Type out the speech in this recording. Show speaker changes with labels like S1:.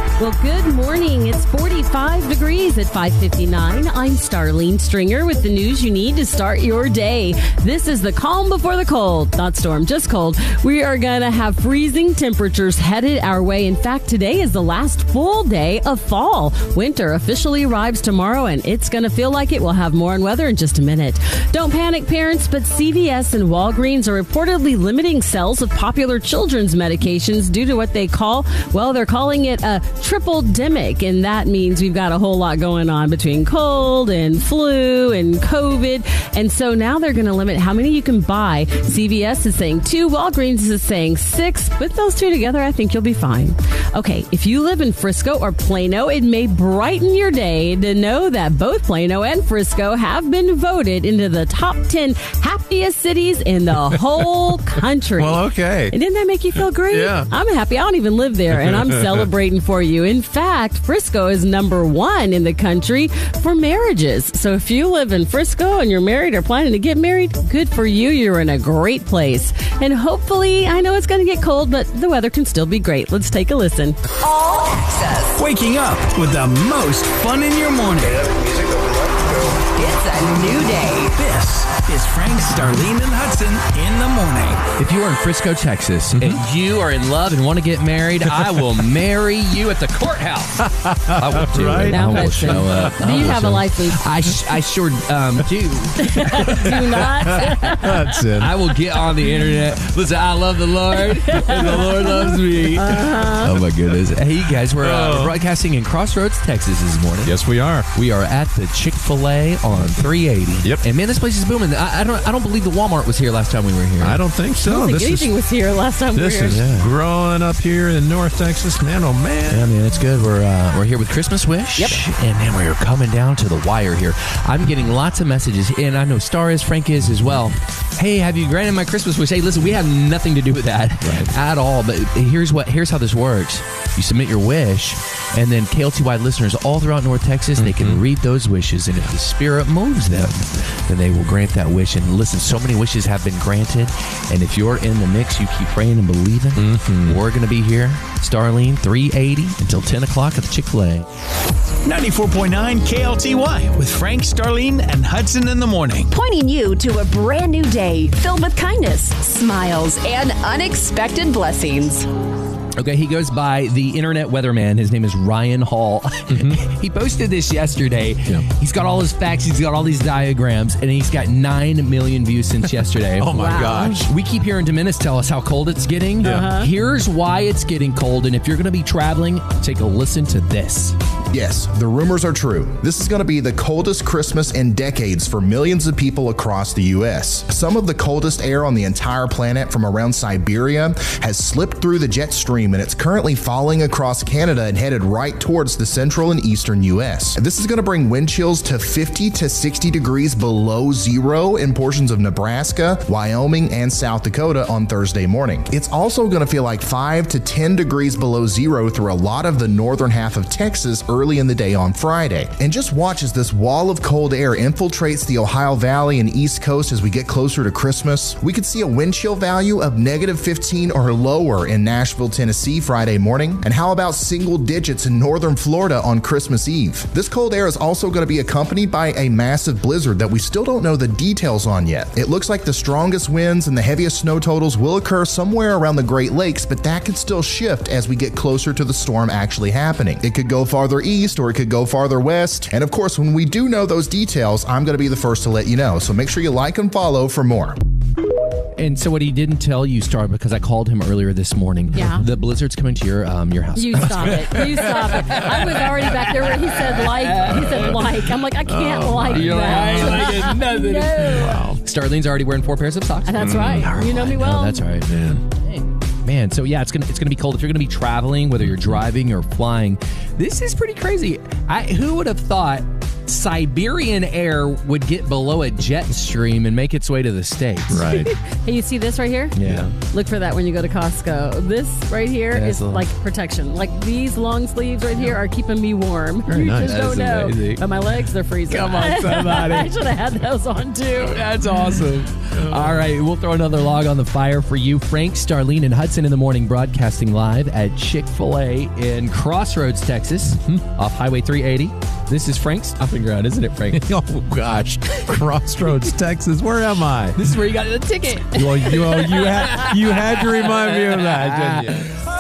S1: Well, good morning. It's 45 degrees at 559. I'm Starlene Stringer with the news you need to start your day. This is the calm before the cold. Not storm, just cold. We are going to have freezing temperatures headed our way. In fact, today is the last full day of fall. Winter officially arrives tomorrow, and it's going to feel like it. We'll have more on weather in just a minute. Don't panic, parents, but CVS and Walgreens are reportedly limiting sales of popular children's medications due to what they call, well, they're calling it a triple demic, and that means we've got a whole lot going on between cold and flu and COVID. And so now they're going to limit how many you can buy. CVS is saying two, Walgreens is saying six. Put those two together, I think you'll be fine. Okay, if you live in Frisco or Plano, it may brighten your day to know that both Plano and Frisco have been voted into the top 10 happiest cities in the whole country.
S2: Well, okay.
S1: And didn't that make you feel great?
S2: Yeah.
S1: I'm happy. I don't even live there, and I'm celebrating for you. In fact, Frisco is number one in the country for marriages. So if you live in Frisco and you're married or planning to get married, good for you. You're in a great place. And hopefully, I know it's going to get cold, but the weather can still be great. Let's take a listen.
S3: All access.
S4: Waking up with the most fun in your morning.
S3: It's a new day.
S4: This is Frank, Starlene, and Hudson in the morning.
S5: If you are in Frisco, Texas, and you are in love and want to get married, I will marry you at the courthouse. I will do
S2: Right.
S5: it. I will
S1: Hudson,
S5: show up.
S1: Do you have a license?
S5: I, sh- I sure um, do.
S1: Do not.
S2: That's it.
S5: I will get on the internet. Listen, I love the Lord, and the Lord loves me. Oh my goodness! Hey, you guys, we're uh,
S2: Oh.
S5: broadcasting in Crossroads, Texas this morning.
S2: yes, we are.
S5: We are at the Chick Fil A on 380.
S2: Yep.
S5: And man, this place is booming. I, I don't. I don't believe the Walmart was here last time we were here.
S2: I don't think so.
S1: I don't think
S2: this
S1: anything
S2: is
S1: was here last time
S2: this
S1: we were
S2: is
S1: here.
S5: Yeah.
S2: growing up here in North Texas. Man, oh man.
S5: Yeah, man, it's good. We're uh, we're here with Christmas Wish.
S1: Yep.
S5: And then we're coming down to the wire here. I'm getting lots of messages, and I know Star is, Frank is as well. Hey, have you granted my Christmas wish? Hey, listen, we have nothing to do with that at all. But here's what here's how this works. You submit your wish, and then KLTY listeners all throughout North Texas, they can mm-hmm. read those wishes, and if the Spirit moves them, then they will grant that wish. And listen, so many wishes have been granted, and if you're in the mix, you keep praying and believing. Mm-hmm. We're going to be here, Starlene, 380 until 10 o'clock at the Chick Fil A.
S4: 94.9 KLTY with Frank, Starlene, and Hudson in the morning.
S3: Pointing you to a brand new day filled with kindness, smiles, and unexpected blessings.
S5: Okay, he goes by the internet weatherman. His name is Ryan Hall. Mm-hmm. he posted this yesterday.
S2: Yeah.
S5: He's got all his facts, he's got all these diagrams, and he's got 9 million views since yesterday.
S2: Oh my
S1: Wow.
S2: gosh.
S5: We keep hearing Dominis tell us how cold it's getting.
S2: Yeah. Uh-huh.
S5: Here's why it's getting cold, and if you're going to be traveling, take a listen to this.
S6: Yes, the rumors are true. This is going to be the coldest Christmas in decades for millions of people across the U.S. Some of the coldest air on the entire planet from around Siberia has slipped through the jet stream and it's currently falling across Canada and headed right towards the central and eastern U.S. This is going to bring wind chills to 50 to 60 degrees below zero in portions of Nebraska, Wyoming, and South Dakota on Thursday morning. It's also going to feel like 5 to 10 degrees below zero through a lot of the northern half of Texas early in the day on Friday. And just watch as this wall of cold air infiltrates the Ohio Valley and East Coast as we get closer to Christmas. We could see a wind chill value of negative 15 or lower in Nashville, Tennessee Friday morning. And how about single digits in northern Florida on Christmas Eve? This cold air is also going to be accompanied by a massive blizzard that we still don't know the details on yet. It looks like the strongest winds and the heaviest snow totals will occur somewhere around the Great Lakes, but that could still shift as we get closer to the storm actually happening. It could go farther east or it could go farther west. And of course, when we do know those details, I'm going to be the first to let you know. So make sure you like and follow for more.
S5: And so, what he didn't tell you, Star, because I called him earlier this morning.
S1: Yeah.
S5: The blizzard's coming to your um your house.
S1: You stop it. You stop it. I was already back there where he said like. He said like. I'm like, I can't like
S5: You're like, I ain't
S1: that.
S5: liking nothing.
S1: No.
S5: Starlene's already wearing four pairs of socks.
S1: That's right. You know me well.
S5: Oh, that's right, man. Man, so yeah, it's gonna it's gonna be cold if you're gonna be traveling, whether you're driving or flying. This is pretty crazy. I who would have thought Siberian air would get below a jet stream and make its way to the States.
S2: Right.
S1: Hey, you see this right here?
S5: Yeah.
S1: Look for that when you go to Costco. This right here
S5: That's
S1: is
S5: a-
S1: like protection. Like these long sleeves right here are keeping me warm.
S2: Very
S1: you
S2: nice.
S1: just don't
S5: That
S1: know.
S5: amazing.
S1: But my legs, they're freezing.
S5: Come on, somebody.
S1: I should have had those on too.
S5: That's awesome. All right, we'll throw another log on the fire for you. Frank, Starlene, and Hudson in the morning broadcasting live at Chick fil A in Crossroads, Texas, off Highway 380. This is Frank's stopping ground, isn't it, Frank?
S2: oh gosh, Crossroads, Texas. Where am I?
S5: this is where you got the ticket.
S2: Well, you, well, you had you had to remind me of that, didn't you?